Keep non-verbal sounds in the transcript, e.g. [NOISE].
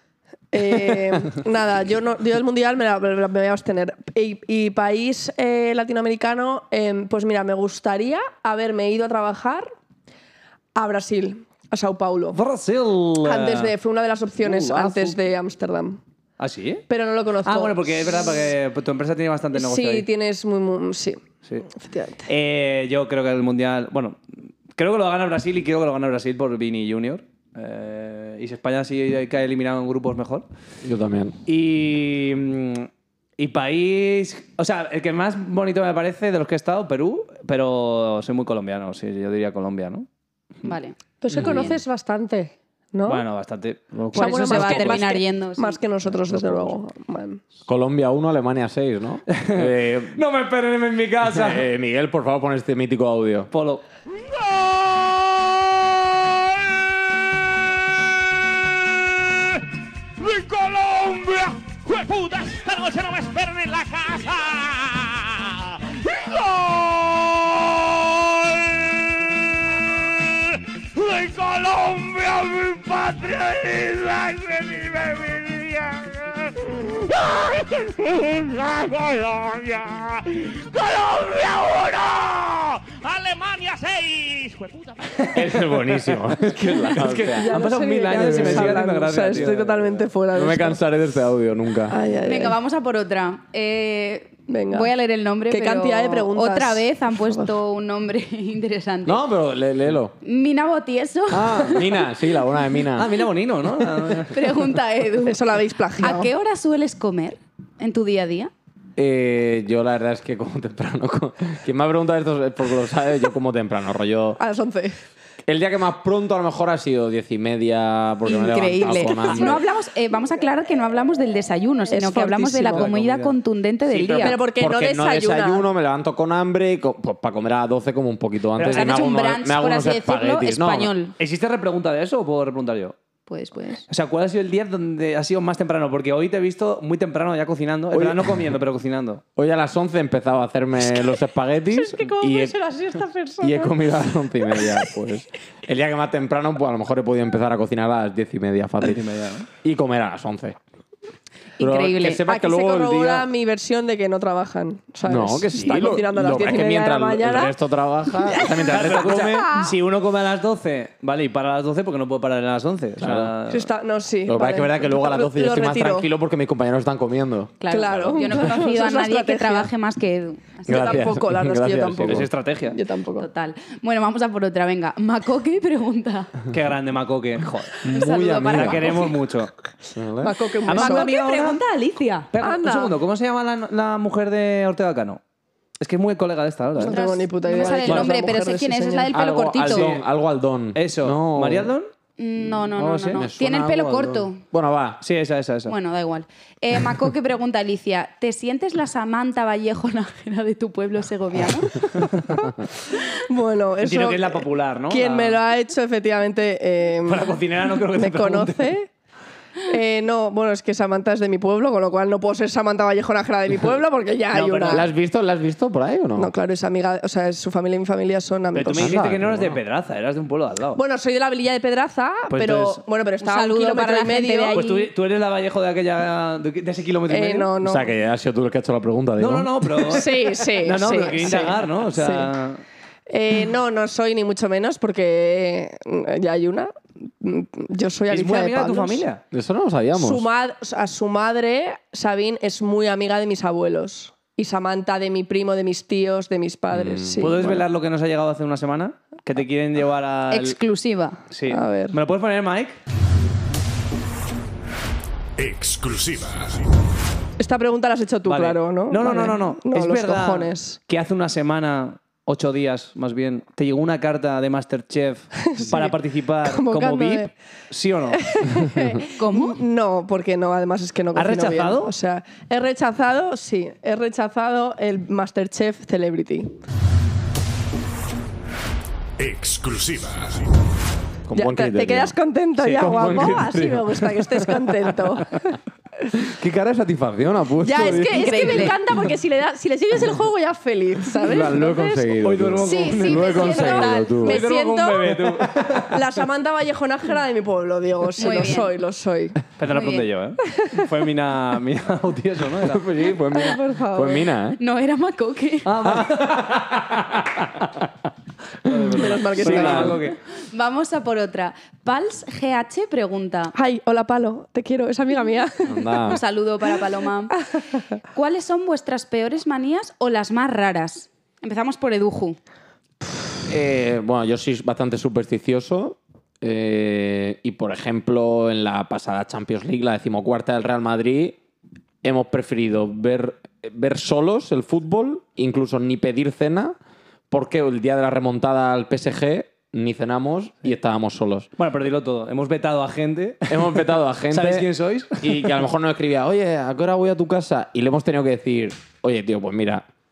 Eh, [LAUGHS] nada, yo no, yo del mundial me, la- me la- me voy a abstener. Y, y país eh, latinoamericano, eh, pues mira, me gustaría haberme ido a trabajar a Brasil, a Sao Paulo. Brasil. Antes de, fue una de las opciones Uh, ah, antes fu- de Ámsterdam. ¿Ah, sí? Pero no lo conozco. Ah, bueno, porque es verdad, porque tu empresa tiene bastante negocio. Sí, ahí. tienes muy, muy- Sí, Sí. efectivamente. Eh, yo creo que el Mundial. Bueno, creo que lo gana Brasil y creo que lo gana Brasil por Vini Junior. Eh, y si España sí cae eliminado en grupos, mejor. Yo también. Y. mm, Y país. O sea, el que más bonito me parece de los que he estado, Perú, pero soy muy colombiano, sí, yo diría Colombia, ¿no? Vale. Tú se Pues conoces bastante, ¿no? Bueno, bastante. O sea, Por pues eso se más va a que- terminar más que- yendo, sí. Más que nosotros, desde luego. Bueno. Colombia 1, Alemania 6, ¿no? Eh, ¡No me esperen en mi [LAUGHS] casa! eh, Miguel, por favor, pon este [LAUGHS] mítico audio. Polo. noche no me esperen en la casa. ¡Gol! ¡De Colombia, mi patria linda, que vive mi día! Colombia, Colombia 1, Alemania 6. ¡Jueputa! Es buenísimo. es que, [LAUGHS] es la hostia. Han pasado mil años y me sigue dando gracia, O sea, tío. estoy totalmente fuera de No me esto. cansaré de este audio nunca. Ay, ay, Venga, ay. vamos a por otra. Eh, Venga. Voy a leer el nombre. ¿Qué pero cantidad de preguntas? Otra vez han Por puesto un nombre [LAUGHS] interesante. No, pero lé- léelo. Mina Botieso Ah, Mina, sí, la buena de Mina. Ah, mira, Bonino, [LAUGHS] ¿no? [LAUGHS] pregunta a [LAUGHS] Edu. Eso lo habéis plagiado. ¿A qué hora sueles comer en tu día a día? Eh, yo la verdad es que como temprano. co- Quien me ha preguntado esto es porque lo sabe, yo como temprano, rollo. A las 11. El día que más pronto a lo mejor ha sido diez y media porque me he Increíble. levantado con hambre. No hablamos, eh, vamos a aclarar que no hablamos del desayuno, sino que hablamos de la fortísimo. comida, La comida. contundente del Sí, día. pero porque no desayuna. desayuno, me levanto con hambre y co- pues, para comer a las 12 como un poquito antes. has y me hecho hago un unos- brunch, me hago por unos así decirlo, espaguetis. No, español. ¿Existe repregunta de eso o puedo repreguntar yo? Pues, pues. O sea, ¿cuál ha sido el día donde ha sido más temprano? Porque hoy te he visto muy temprano ya cocinando. En verdad, no comiendo, pero cocinando. Hoy a las 11 he empezado a hacerme los espaguetis y, he, así esta persona? y he comido a las 11 y media. Pues. El día que más temprano, pues a lo mejor he podido empezar a cocinar a las 10 y media fácil. y media, ¿no? Y comer a las 11. Pero Increíble. Que sepas Aquí que luego se el corrobora día... mi versión de que no trabajan. ¿sabes? No, que sí. Están lo- cocinando a las lo- 10 es y que media de mientras la el mañana. resto trabaja... [LAUGHS] Mientras el resto come, si uno come a las 12, vale, y para a las 12 porque no puedo parar a las 11. O sea, Claro. Sí, está- no, sí. Lo que pasa es que es verdad que luego a las 12 yo Lo estoy más retiro. tranquilo porque mis compañeros están comiendo. Claro, Claro. Yo no he conocido [LAUGHS] Esa a es la nadie que estrategia. trabaje más que Edu. Así Yo que Gracias. tampoco, la verdad es que yo Gracias, ¿Eh? tampoco. Es estrategia. Yo tampoco. Total. Bueno, vamos a por otra. Venga, Macoque pregunta. Qué grande, Macoque. Joder. Un saludo amiga. La para Macoque. queremos mucho. Paco, Ah, que un Además, beso. una amiga Macoque ahora- pregunta a Alicia. Espera, Anda. un segundo, ¿cómo se llama la, la mujer de Ortega Cano? Es que es muy colega de esta ahora. No ¿eh? tengo ni puta No idea. de me sale quién el es la nombre, mujer pero de sé ese quién es. Es la del señor. pelo cortito. Mm, Aldón, algo Aldón. Eso. No. ¿María Aldón? No, no, ¿O no, sí? no. Me no. suena Tiene el pelo algo corto. Aldón. Bueno, va. Sí, esa, esa, esa. Bueno, da igual. Eh, Maco que pregunta a Alicia, ¿te sientes la Samantha Vallejo Nájera de tu pueblo segoviano? Bueno, Entiendo eso. que es la popular, ¿no? Quien La- me lo ha hecho, efectivamente. eh, Para cocinera no creo que me te pregunte. conoce. Eh, no, bueno, es que Samantha es de mi pueblo, con lo cual no puedo ser Samantha Vallejo Nájera de mi pueblo porque ya [LAUGHS] No, hay pero una. la- ¿La has visto? ¿La has visto por ahí o no? No, claro, es amiga, o sea, es- su familia y mi familia son Pero tú amigos. me dijiste Anda, que no eras de bueno. Pedraza, eras de un pueblo de al lado. Bueno, soy de la Villa de Pedraza, Pues pero entonces- bueno, pero está saludo un kilómetro para la y gente medio. de ahí. pues tú, tú eres la Vallejo de aquella de, de ese kilómetro y Eh, medio. no, no. O sea, que has sido tú el que ha hecho la pregunta. no, digo. no, no, pero [LAUGHS] Sí, sí. Pues, no, no, sí, pero quería sí. indagar, ¿no? O sea, Eh, no, no soy ni mucho menos porque eh, ya hay una. Mm, Yo soy Alicia es muy de amiga de tu Pablos. familia. Eso no lo sabíamos. Su mad- o sea, su madre, Sabine, es muy amiga de mis abuelos. Y Samantha de mi primo, de mis tíos, de mis padres. sí. ¿Puedo desvelar lo que nos ha llegado hace una semana? Que te quieren llevar a Exclusiva. Sí. A ver. ¿Me lo puedes poner, Mike? Exclusiva. Esta pregunta la has hecho tú, Vale. claro, ¿no? No, no, Vale. no, no, No, Es los verdad cojones. que hace una semana, ocho días más bien, te llegó una carta de [LAUGHS] Masterchef para participar como, Convocándome. VIP. ¿Sí [LAUGHS] o no? ¿Cómo? No, porque no, además es que no ¿Has cocino bien. rechazado? O sea, he rechazado, sí, he rechazado el Masterchef Celebrity. Exclusiva. Con Ya, buen te, te criterio. quedas contento Sí, ya, con buen guapo. Así criterio. me gusta que estés contento. Qué cara de satisfacción ha puesto. ya, es que, es que me Increíble. encanta porque si le, da, si le sigues el juego ya feliz, ¿sabes? Lo, lo he Entonces, conseguido. hoy tú. duermo Sí, sí, lo me he conseguido siento, tú. me Duermo con un siento bebé, tú. la Samantha Vallejo Nájera de mi pueblo, Diego. Sí, Muy lo bien. soy, lo soy. Pero la Muy pregunté yo, ¿eh? [LAUGHS] Fue Mina, Mina Bautieso, ¿no? Era. Pues [LAUGHS] sí, pues mina. por favor. Pues mina, ¿eh? No, era Macoque. Menos mal que Sí, sí. la- algo que- Vamos a por otra. Pals GH pregunta. Ay, hola Palo, te quiero, es amiga mía. Anda. [LAUGHS] Un saludo para Paloma. ¿Cuáles son vuestras peores manías o las más raras? Empezamos por Eduju. Eh, bueno, yo soy bastante supersticioso. eh, y por ejemplo, en la pasada Champions League, la decimocuarta del Real Madrid, hemos preferido ver, ver solos el fútbol, incluso ni pedir cena, porque el día de la remontada al PSG ni cenamos y estábamos solos. Bueno, pero dilo todo. Hemos vetado a gente. Hemos petado a gente. ¿Sabéis quién sois? Y que a lo mejor nos escribía, oye, ¿a qué hora voy a tu casa? Y le hemos tenido que decir, oye, tío, pues mira,